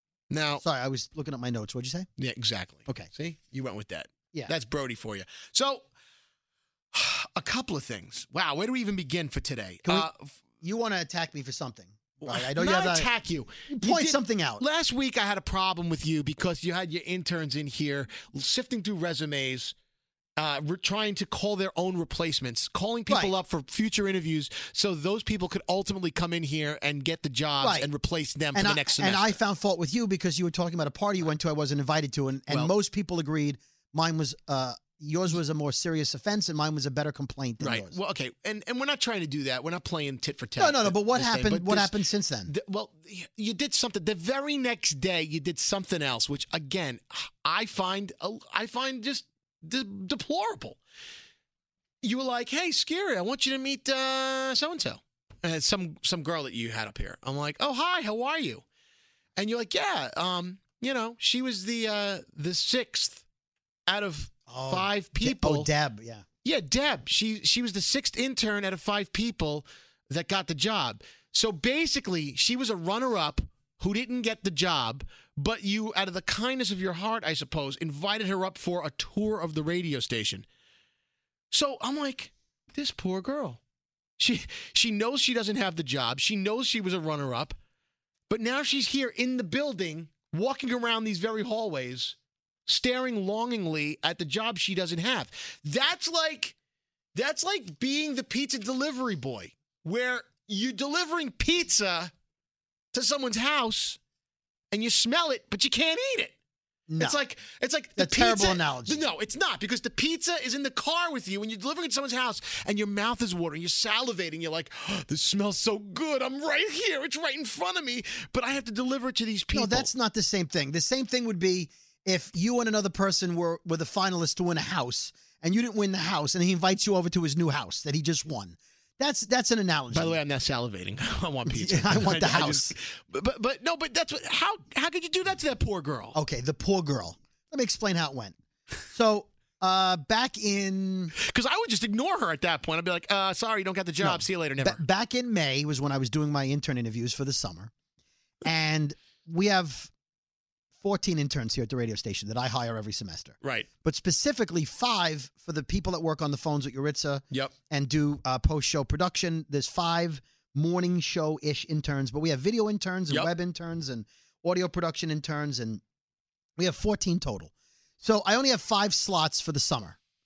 Now, Sorry, I was looking at my notes. What'd you say? yeah, exactly. Okay. See, you went with that. Yeah. That's Brody for you. So, a couple of things. Wow, where do we even begin for today? Can we- Uh, f- you want to attack me for something? Right. I know not you have that. attack you. You Point did- something out. Last week, I had a problem with you because you had your interns in here sifting through resumes. Uh, re- trying to call their own replacements, calling people Right. up for future interviews, so those people could ultimately come in here and get the jobs Right. and replace them and for I, the next and semester. I found fault with you because you were talking about a party you went to I wasn't invited to, and, and Well- most people agreed mine was uh yours was a more serious offense and mine was a better complaint than Right. yours. Well, okay, and and we're not trying to do that. We're not playing tit for tat. no, no, no. But what this thing. happened? what this- happened since then? th- well, y- you did something. The very next day, you did something else, which again, I find a- I find just de- deplorable. You were like, "Hey, Scary, I want you to meet so and so," and some some girl that you had up here. I'm like, "Oh, hi, how are you?" And you're like, "Yeah, um, you know, she was the uh the sixth out of Oh, five De- people." Oh, Deb. Yeah. Yeah, Deb. She she was the sixth intern out of five people that got the job. So basically, she was a runner-up who didn't get the job, but you, out of the kindness of your heart, I suppose, invited her up for a tour of the radio station. So I'm like, this poor girl. She she knows she doesn't have the job. She knows she was a runner-up, but now she's here in the building, walking around these very hallways, staring longingly at the job she doesn't have. That's like that's like being the pizza delivery boy where you're delivering pizza to someone's house and you smell it but you can't eat it. No. It's like it's like A terrible analogy. No, it's not because the pizza is in the car with you and you're delivering it to someone's house and your mouth is watering, you're salivating, you're like, "Oh, "This smells so good. I'm right here. It's right in front of me, but I have to deliver it to these people." No, that's not the same thing. The same thing would be if you and another person were were the finalists to win a house, and you didn't win the house, and he invites you over to his new house that he just won. That's that's an analogy. By the way, I'm not salivating. I want pizza. Yeah, I want the just- but- but but no, but that's what. How how could you do that to that poor girl? okay, the poor girl. Let me explain how it went. So, uh, back in Because I would just ignore her at that point. I'd be like, uh, sorry, you don't got the job. See you later. Never. ba- back in May was when I was doing my intern interviews for the summer, and we have 14 interns here at the radio station that I hire every semester, right. but specifically five for the people that work on the phones at Uritza Yep. and do uh, post show production. There's five morning show ish interns, but we have video interns and Yep. web interns and audio production interns, and we have 14 total. So I only have five slots for the summer.